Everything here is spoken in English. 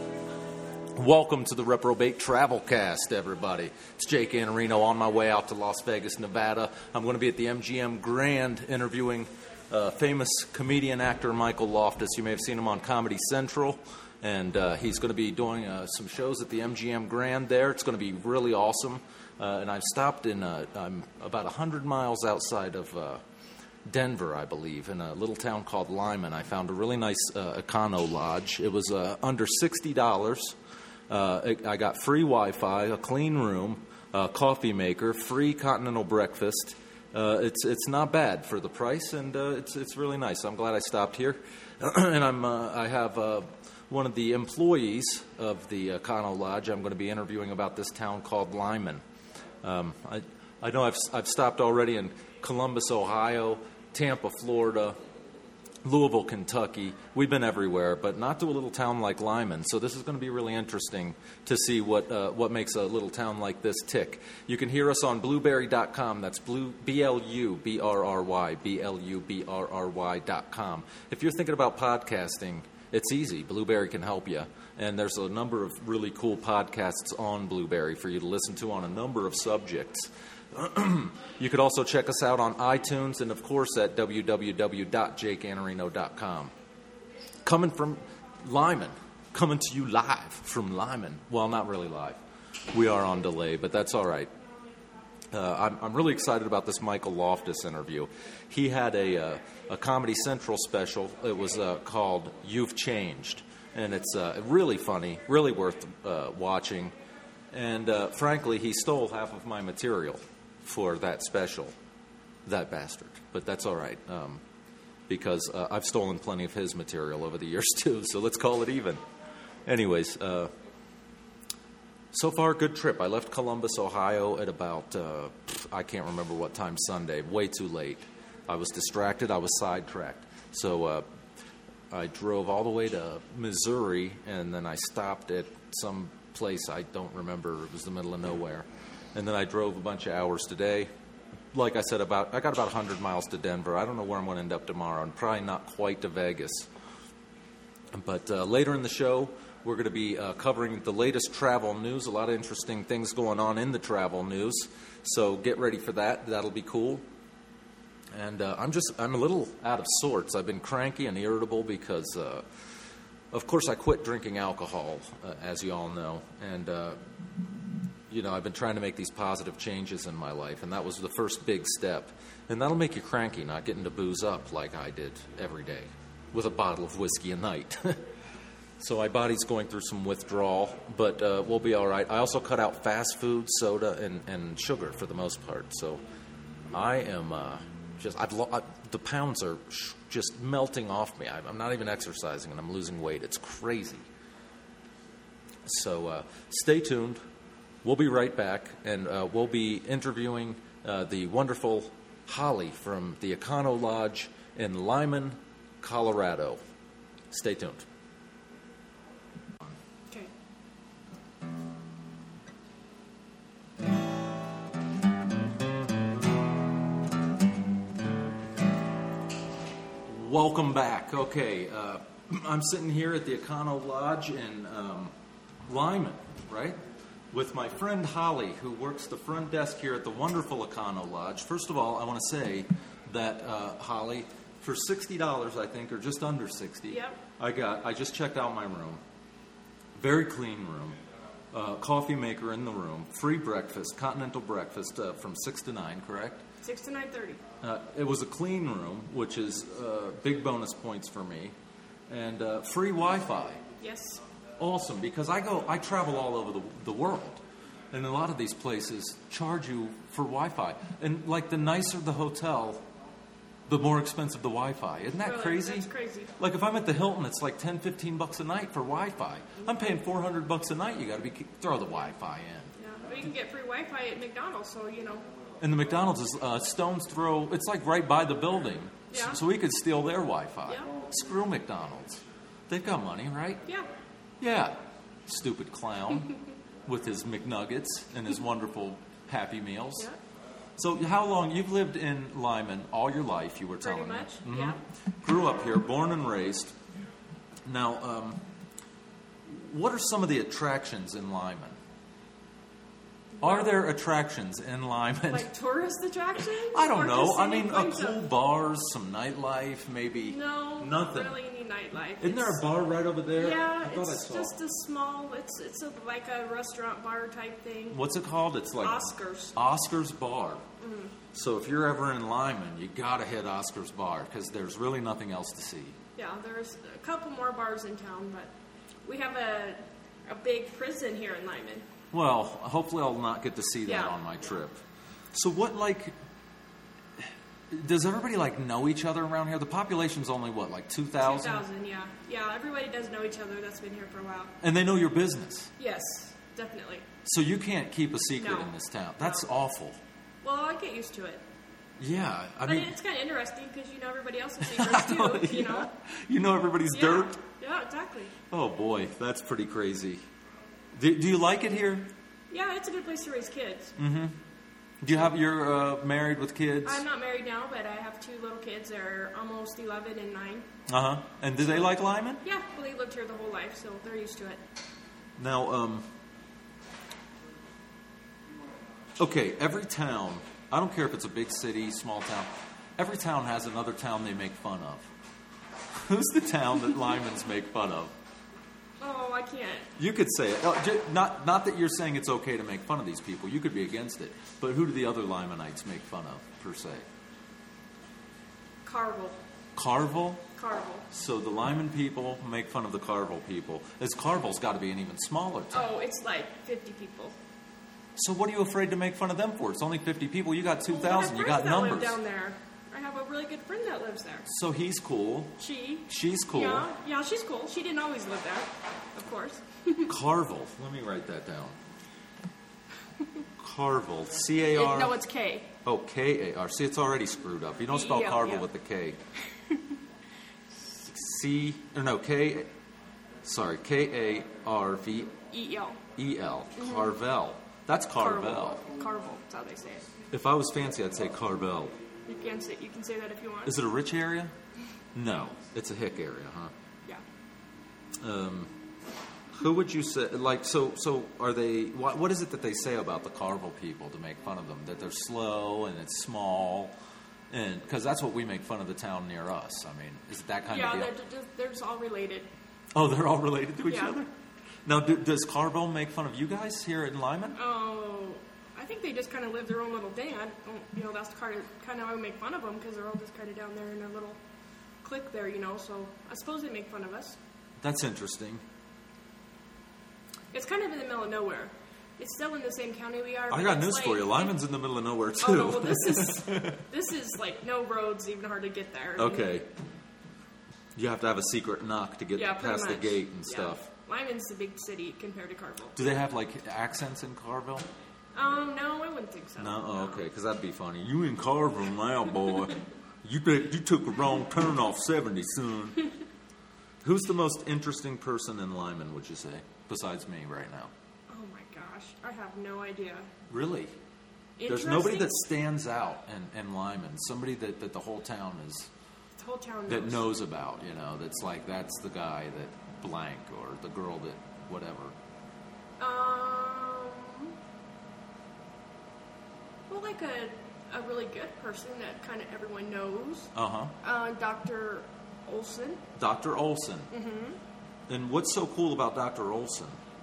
Welcome to the Reprobate Travelcast, everybody. It's Jake Anarino on my way out to Las Vegas, Nevada. I'm going to be at the MGM Grand interviewing uh, famous comedian actor Michael Loftus. You may have seen him on Comedy Central, and uh, he's going to be doing uh, some shows at the MGM Grand there. It's going to be really awesome. Uh, and I've stopped in, uh, I'm about 100 miles outside of. Uh, Denver, I believe, in a little town called Lyman. I found a really nice uh, Econo Lodge. It was uh, under sixty dollars. Uh, I- I got free Wi-Fi, a clean room, a coffee maker, free continental breakfast. Uh, it's it's not bad for the price, and uh, it's it's really nice. I'm glad I stopped here, and I'm uh, I have. Uh, one of the employees of the Econo Lodge, I'm going to be interviewing about this town called Lyman. Um, I, I know I've, I've stopped already in Columbus, Ohio, Tampa, Florida, Louisville, Kentucky. We've been everywhere, but not to a little town like Lyman. So this is going to be really interesting to see what uh, what makes a little town like this tick. You can hear us on blueberry.com. That's blue b l u b r r y b l u b r r y dot com. If you're thinking about podcasting, it's easy. Blueberry can help you. And there's a number of really cool podcasts on Blueberry for you to listen to on a number of subjects. You could also check us out on iTunes and, of course, at www.jakeanarino.com. Coming from Lyman, coming to you live from Lyman. Well, not really live. We are on delay, but that's all right. Uh, I'm, I'm really excited about this Michael Loftus interview. He had a, uh, a Comedy Central special. It was uh, called You've Changed. And it's uh, really funny, really worth uh, watching. And uh, frankly, he stole half of my material for that special, that bastard. But that's all right, um, because uh, I've stolen plenty of his material over the years, too. So let's call it even. Anyways, uh, so far, good trip. I left Columbus, Ohio at about, uh, pff, I can't remember what time Sunday, way too late. I was distracted, I was sidetracked. So uh, I drove all the way to Missouri and then I stopped at some place I don't remember. It was the middle of nowhere. And then I drove a bunch of hours today. Like I said, about I got about 100 miles to Denver. I don't know where I'm going to end up tomorrow, and probably not quite to Vegas. But uh, later in the show, we're going to be uh, covering the latest travel news. A lot of interesting things going on in the travel news. So get ready for that. That'll be cool. And uh, I'm just I'm a little out of sorts. I've been cranky and irritable because, uh, of course, I quit drinking alcohol, uh, as you all know, and. Uh, you know, I've been trying to make these positive changes in my life, and that was the first big step. And that'll make you cranky not getting to booze up like I did every day with a bottle of whiskey a night. so my body's going through some withdrawal, but uh, we'll be all right. I also cut out fast food, soda, and, and sugar for the most part. So I am uh, just, I've lo- I, the pounds are sh- just melting off me. I'm I'm not even exercising, and I'm losing weight. It's crazy. So uh, stay tuned. We'll be right back, and uh, we'll be interviewing uh, the wonderful Holly from the Econo Lodge in Lyman, Colorado. Stay tuned. Okay. Welcome back. Okay, uh, I'm sitting here at the Econo Lodge in um, Lyman, right? With my friend Holly, who works the front desk here at the wonderful Econo Lodge. First of all, I want to say that uh, Holly, for sixty dollars, I think, or just under sixty, Yep. I got. I just checked out my room. Very clean room. Uh, coffee maker in the room. Free breakfast, continental breakfast uh, from six to nine. Correct. Six to nine thirty. Uh, it was a clean room, which is uh, big bonus points for me, and uh, free Wi-Fi. Yes. Awesome, because I go, I travel all over the, the world, and a lot of these places charge you for Wi-Fi. And like the nicer the hotel, the more expensive the Wi-Fi. Isn't that Really, crazy? That's crazy. Like if I'm at the Hilton, it's like 10, 15 bucks a night for Wi-Fi. I'm paying 400 bucks a night. You got to be throw the Wi-Fi in. Yeah. Well, you can get free Wi-Fi at McDonald's, so you know. And the McDonald's is uh, stone's throw. It's like right by the building, S- Yeah. so we could steal their Wi-Fi. Yeah. Screw McDonald's. They've got money, right? Yeah. Yeah. Stupid clown with his McNuggets and his wonderful Happy Meals. Yeah. So how long you've lived in Lyman all your life? You Mm-hmm. were Pretty telling me. much. Yeah. Grew up here, born and raised. Now, um, what are some of the attractions in Lyman? Are there attractions in Lyman? Like tourist attractions? I don't Or know. just I any mean, a place of- cool bars, some nightlife, maybe. No, nothing. Not really any nightlife. Isn't there a It's- bar right over there? I Yeah, thought I it's saw. just a small. It's it's a, like a restaurant bar type thing. What's it called? It's like Oscars. Mm. Oscars Bar. So if you're ever in Lyman, you gotta hit Oscars Bar because there's really nothing else to see. Yeah, there's a couple more bars in town, but we have a a big prison here in Lyman. Well, hopefully I'll not get to see that Yeah. on my trip. So what like does everybody like know each other around here? The population's only what, like two thousand? 2000, yeah, yeah. Everybody does know each other. That's been here for a while. And they know your business. Yes, definitely. So you can't keep a secret No. in this town. That's awful. Well, I get used to it. Yeah. I but mean it's kind of interesting because you know everybody else's secrets too. You know. you know everybody's Yeah. dirt. Yeah, exactly. Oh boy, that's pretty crazy. Do, do you like it here? Yeah, it's a good place to raise kids. Mm. Do you have you're uh, married with kids? I'm not married now, but I have two little kids. They're almost 11 and 9. Uh huh. And do they like Lyman? Yeah, well, they lived here the whole life, so they're used to it. Now, um, okay, every town, I don't care if it's a big city, small town, every town has another town they make fun of. Who's the town that Lyman's make fun of? Oh, I can't. You could say it. Uh, ju- Not, not that you're saying it's okay to make fun of these people. You could be against it. But who do the other Lymanites make fun of, per se? Carvel. Carvel? Carvel. So the Lyman people make fun of the Carvel people. As Carvel's got to be an even smaller town. Oh, it's like 50 people. So what are you afraid to make fun of them for? It's only 50 people. You got Well, I have 2,000. You got friends that numbers. Live down there. I have a really good friend that lives there. So he's cool. She. She's cool. Yeah, yeah, she's cool. She didn't always live there, of course. Carvel. Let me write that down. Carvel. C A It- no, R. it's K. Oh, K A R. See, it's already screwed up. You don't spell Yeah, Carvel yeah. with a K. C or no K. Sorry, K A R V E L. E L. Carvel. That's Carvel. Mm-hmm. Carvel. That's how they say it. If I was fancy, I'd say Carvel. You can say you can say that if you want. Is it a rich area? No, it's a hick area, huh? yeah. Who would you say like so? So are they? What, what is it that they say about the Carvel people to make fun of them? That they're slow and it's small, and because that's what we make fun of the town near us. I mean, is it that kind Yeah, of they're, deal? ju- just- they're just all related. Oh, they're all related to each Yeah. other. Now, do, does Carvel make fun of you guys here in Lyman? Oh, I think they just kind of live their own little day. I don't, you know, that's kind of kind of how I make fun of them because they're all just kind of down there in their little clique there, you know. So I suppose they make fun of us. That's interesting. It's kind of in the middle of nowhere. It's still in the same county we are. I but got it's news for like- you. Lyman's in the middle of nowhere too. Oh no, well, this is this is like no roads, even hard to get there. I mean, okay. You have to have a secret knock to get Yeah, pretty past the much. gate and Yeah. stuff. Lyman's the big city compared to Carville. Do they have like accents in Carvel? Um, no, I wouldn't think so. No, oh, okay, because that'd be funny. You in Carver now, boy. you bet you took a wrong turn off seventy, son. Who's the most interesting person in Lyman? Would you say besides me right now? Oh my gosh, I have no idea. Really? There's nobody Interesting- that stands out in, in Lyman. Somebody that, that the whole town is the whole town that knows about. You know, that's like that's the guy that blank or the girl that whatever. Um, well, like a, a really good person that kind of everyone knows, Uh huh. uh, Dr. Olson. Dr. Olson. Mm-hmm. And what's so cool about Dr. Olson?